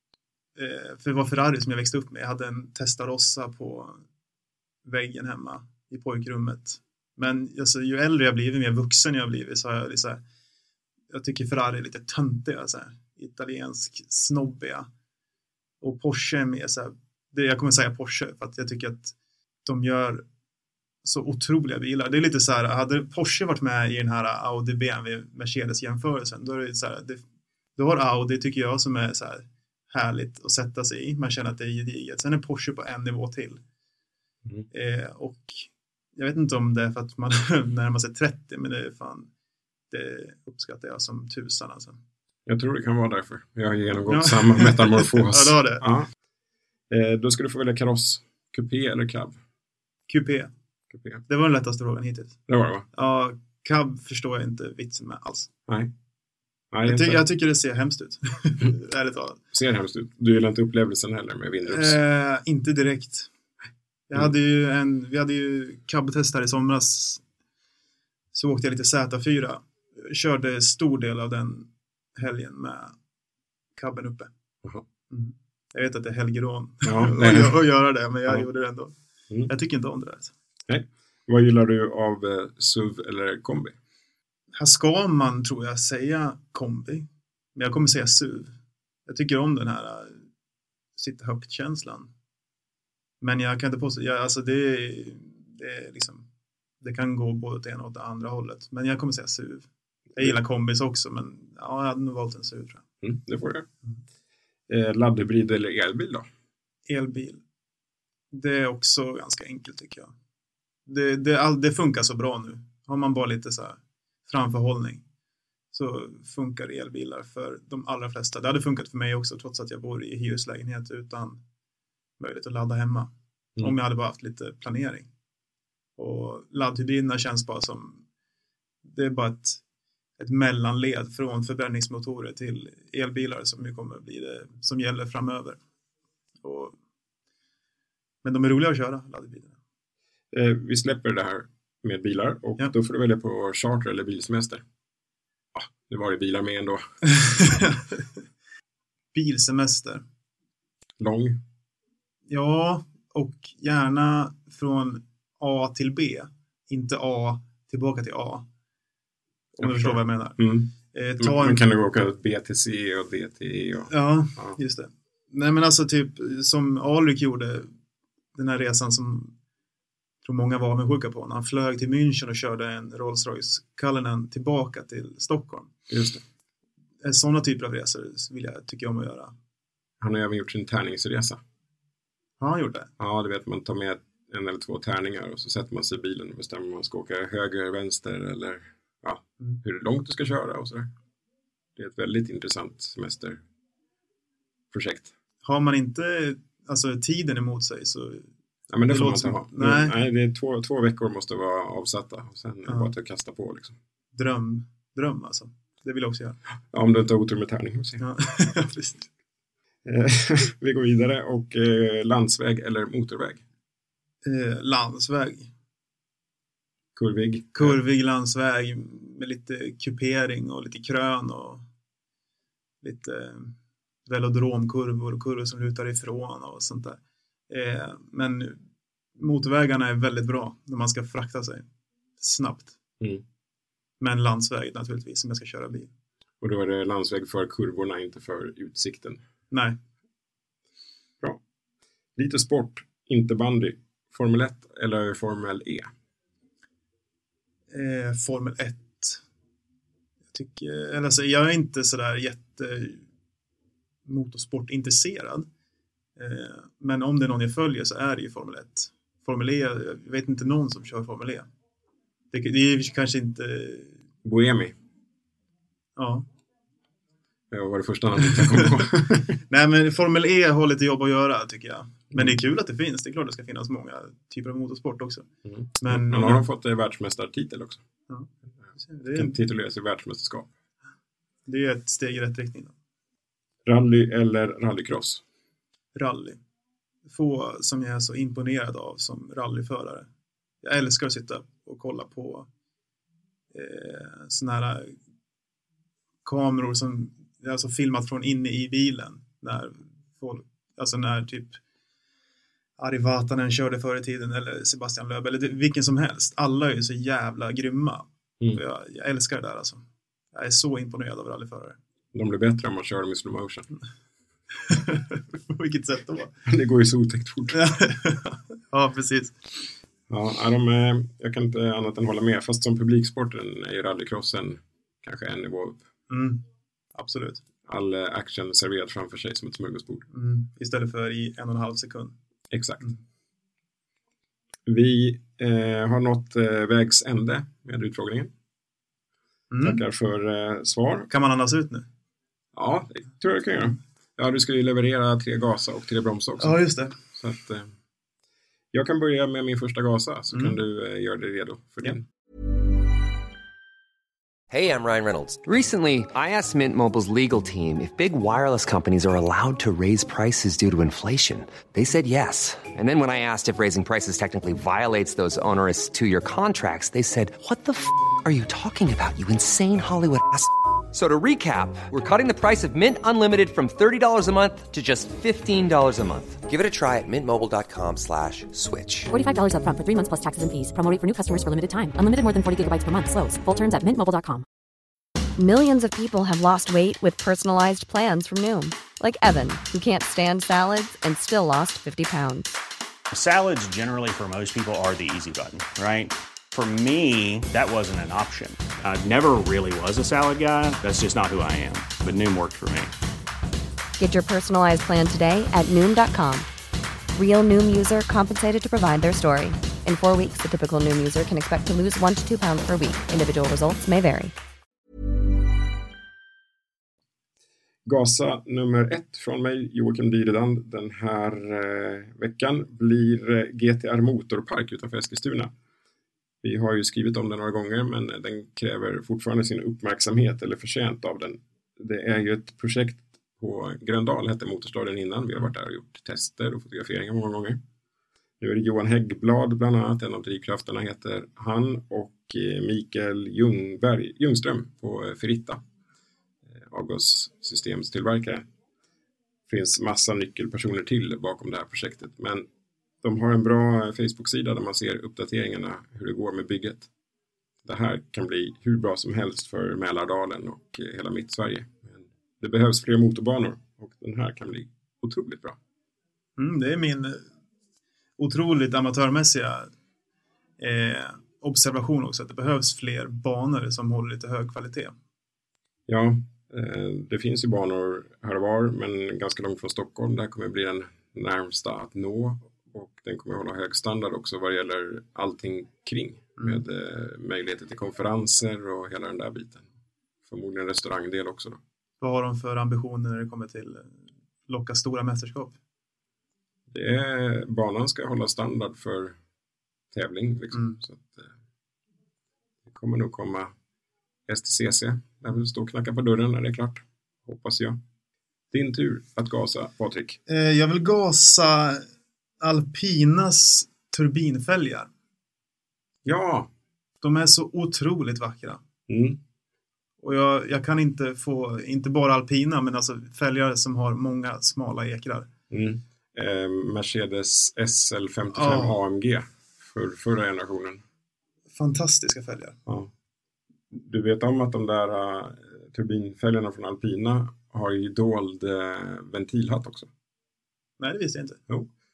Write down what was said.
Eh, för det var Ferrari som jag växte upp med. Jag hade en Testarossa på väggen hemma i pojkrummet. Men alltså, ju äldre jag blivit, mer vuxen jag blivit, så har jag här, jag tycker Ferrari är lite töntiga, så här, italiensk, snobbiga. Och Porsche är mer så här, det, jag kommer säga Porsche för att jag tycker att de gör så otroliga bilar. Det är lite så här, hade Porsche varit med i den här Audi, BMW, Mercedes jämförelsen, då är det så här, det, då har Audi, tycker jag, som är så här härligt att sätta sig i. Man känner att det är gediget. Sen är Porsche på en nivå till. Mm. Eh, och jag vet inte om det är för att man närmar sig 30, men det är fan, det uppskattar jag som tusan alltså. Jag tror det kan vara därför. Jag har genomgått Ja. samma metamorfos. Ja, det har det. Eh, Då ska du få välja kaross. Coupé eller cab? QP, Coupé. det var den lättaste frågan hittills. Det var det va? Ja, cab förstår jag inte vitsen med alls. Nej. Nej, Jag, ty- jag tycker det ser hemskt ut. Ärligt talat. Ser hemskt ut. Du gillar inte upplevelsen heller med vindruts? Eh, inte direkt. Jag Mm. hade ju en, vi hade ju cab-test här i somras. Så åkte jag lite Z4. Körde stor del av den helgen med cabben uppe. Mm. Jag vet att det är helgerån Ja, att nej. att göra det, men jag Ja. gjorde det ändå. Mm. Jag tycker inte om det där. alltså. Vad gillar du av eh, SUV eller kombi? Här ska man, tror jag, säga kombi. Men jag kommer säga SUV. Jag tycker om den här äh, sitta högt-känslan. Men jag kan inte påstå, jag, alltså det, är- det är liksom, det kan gå både åt ena och åt det andra hållet. Men jag kommer säga SUV. Jag gillar kombis också, men ja, jag hade nog valt en SUV tror jag. Mm, det får du. Eh, laddhybrid eller elbil då? Elbil. Det är också ganska enkelt tycker jag. Det, det, all, det funkar så bra nu. Har man bara lite så här framförhållning så funkar elbilar för de allra flesta. Det hade funkat för mig också trots att jag bor i hyreslägenhet utan möjlighet att ladda hemma. Mm. Om jag hade bara haft lite planering. Och laddhybriderna känns bara som, det är bara ett, ett mellanled från förbränningsmotorer till elbilar som ju kommer att bli det som gäller framöver. Och, men de är roliga att köra, laddhybriderna. Eh, vi släpper det här med bilar och Ja. då får du välja på charter eller bilsemester. Ja, nu var det bilar med ändå. Bilsemester. Lång. Ja, och gärna från A till B. Inte A tillbaka till A. Om du förstår vad jag menar. Mm. Eh, Ta Man en... kan du åka B till C och D till E. Och... Ja, Ja. just det. Nej men alltså typ som Alrik gjorde den här resan som jag tror många var avundsjuka på. När han flög till München och körde en Rolls Royce Cullinan tillbaka till Stockholm. Just det. Sådana typer av resor vill jag, tycker jag om att göra. Han har även gjort sin tärningsresa. Har han gjort det? Ja, du vet man tar med en eller två tärningar och så sätter man sig i bilen och bestämmer om man ska åka höger, vänster eller ja, Mm. hur långt du ska köra och sådär. Det är ett väldigt intressant semesterprojekt. Har man inte alltså, tiden emot sig så Ja, men det, Det får man inte ha. nej. Nej. nej, det är två, två veckor måste vara avsatta och sen Ja. bara att kasta på liksom. dröm, dröm alltså. Det vill jag också göra. Ja, om du inte har otur med tärning. Ja. Eh, vi går vidare och eh, landsväg eller motorväg? Eh, landsväg. Kurvig? Kurvig landsväg med lite kupering och lite krön och lite velodromkurvor och kurvor som lutar ifrån och sånt där. Eh, men motorvägarna är väldigt bra när man ska frakta sig snabbt. Mm. Men landsväg naturligtvis om jag ska köra bil. Och då är det landsväg för kurvorna, inte för utsikten. Nej, Bra. Lite sport, inte bandy. Formel 1 eller Formel E? Eh, Formel 1. Jag, tycker, eller alltså, jag är inte sådär jätte motorsportintresserad. Eh, men om det är någon jag följer så är det ju Formel 1. Formel E, jag vet inte någon som kör Formel E. Det, det är kanske inte... Boemi. Ja. Det var det första namnet jag kom på. Nej, men Formel E har lite jobb att göra tycker jag. Men det är kul att det finns. Det är klart det ska finnas många typer av motorsport också. Mm. Men, Men har de fått eh, världsmästartitel också? det, Kan är, titulera sig världsmästerskap. det är ett steg i rätt riktning. Då. Rally eller rallycross? rally. Få som jag är så imponerad av som rallyförare. Jag älskar att sitta och kolla på eh, sådana här kameror som alltså filmat från inne i bilen. När folk, alltså när typ Ari Vatanen körde förr i tiden eller Sebastian Loeb eller vilken som helst. Alla är ju så jävla grymma. Mm. Jag, jag älskar det där alltså. Jag är så imponerad av rallyförare. De blir bättre om man kör dem i slow motion. på vilket sätt då? Det går ju så otäckt fort. ja, precis. Ja, de, eh, jag kan inte annat än hålla med. Fast som publiksporten är ju rallycrossen kanske en nivå upp. Mm, absolut. All eh, action serverad framför sig som ett smörgåsbord. Mm, istället för i en och en halv sekund. Exakt. Mm. Vi eh, har nått eh, vägs ände med utfrågningen. Mm. Tackar för eh, svar. Kan man andas ut nu? Ja, det tror jag du kan göra. Ja, du ska ju leverera tre gasa och tre bromsa också. Ja, just det. Så att, eh, jag kan börja med min första gasa så Mm. kan du eh, göra dig redo för Ja. din. Hey, I'm Ryan Reynolds. Recently, I asked Mint Mobile's legal team if big wireless companies are allowed to raise prices due to inflation. They said yes. And then when I asked if raising prices technically violates those onerous two year contracts, they said, What the f are you talking about, you insane Hollywood ass? F- So to recap, we're cutting the price of Mint Unlimited from $30 a month to just $15 a month. Give it a try at mintmobile.com slash switch. $45 upfront for three months plus taxes and fees. Promo for new customers for limited time. Unlimited more than 40 gigabytes per month. Slows. Full terms at mintmobile.com. Millions of people have lost weight with personalized plans from Noom, like Evan, who can't stand salads and still lost 50 pounds. Salads, generally, for most people, are the easy button, right? For me, that wasn't an option. I never really was a salad guy. That's just not who I am. But Noom worked for me. Get your personalized plan today at Noom.com. Real Noom user compensated to provide their story. In four weeks, the typical Noom user can expect to lose one to two pounds per week. Individual results may vary. Gasa nummer ett från mig, Joakim Dyredand, den här eh, veckan blir eh, GTR Motorpark utanför Eskilstuna. Vi har ju skrivit om den några gånger men den kräver fortfarande sin uppmärksamhet eller förtjänt av den. Det är ju ett projekt på Gröndal, hette Motorstaden innan. Vi har varit där och gjort tester och fotograferingar många gånger. Nu är det Johan Häggblad bland annat, en av drivkrafterna heter han och eh, Mikael Ljungberg, Ljungström på eh, Ferritta, eh, avgassystemstillverkare. Det finns massa nyckelpersoner till bakom det här projektet men de har en bra Facebook-sida där man ser uppdateringarna hur det går med bygget. Det här kan bli hur bra som helst för Mälardalen och hela Mittsverige. Men det behövs fler motorbanor och den här kan bli otroligt bra. Mm, det är min otroligt amatörmässiga eh, observation också, att det behövs fler banor som håller lite hög kvalitet. Ja, eh, det finns ju banor här och var, men ganska långt från Stockholm. Det här kommer bli den närmsta att nå och den kommer hålla hög standard också vad det gäller allting kring med eh, möjligheter till konferenser och hela den där biten. Förmodligen restaurangdel också. Då. Vad har de för ambitioner när det kommer till eh, locka stora mästerskap? Det är, banan ska hålla standard för tävling. Liksom. Mm. Så att, eh, det kommer nog komma STCC. Där vill stå och knacka på dörren när det är klart. Hoppas jag. Din tur att gasa, Patrik. Jag vill gasa Alpinas turbinfälgar. Ja! De är så otroligt vackra. Mm. Och jag, jag kan inte få, inte bara alpina, men alltså fälgar som har många smala ekrar. Mm. Eh, Mercedes SL55 Ja. AMG för förra generationen. Fantastiska fälgar. Ja. Du vet om att de där uh, turbinfälgarna från Alpina har ju dold uh, ventilhatt också? Nej, det visste jag inte. Jo.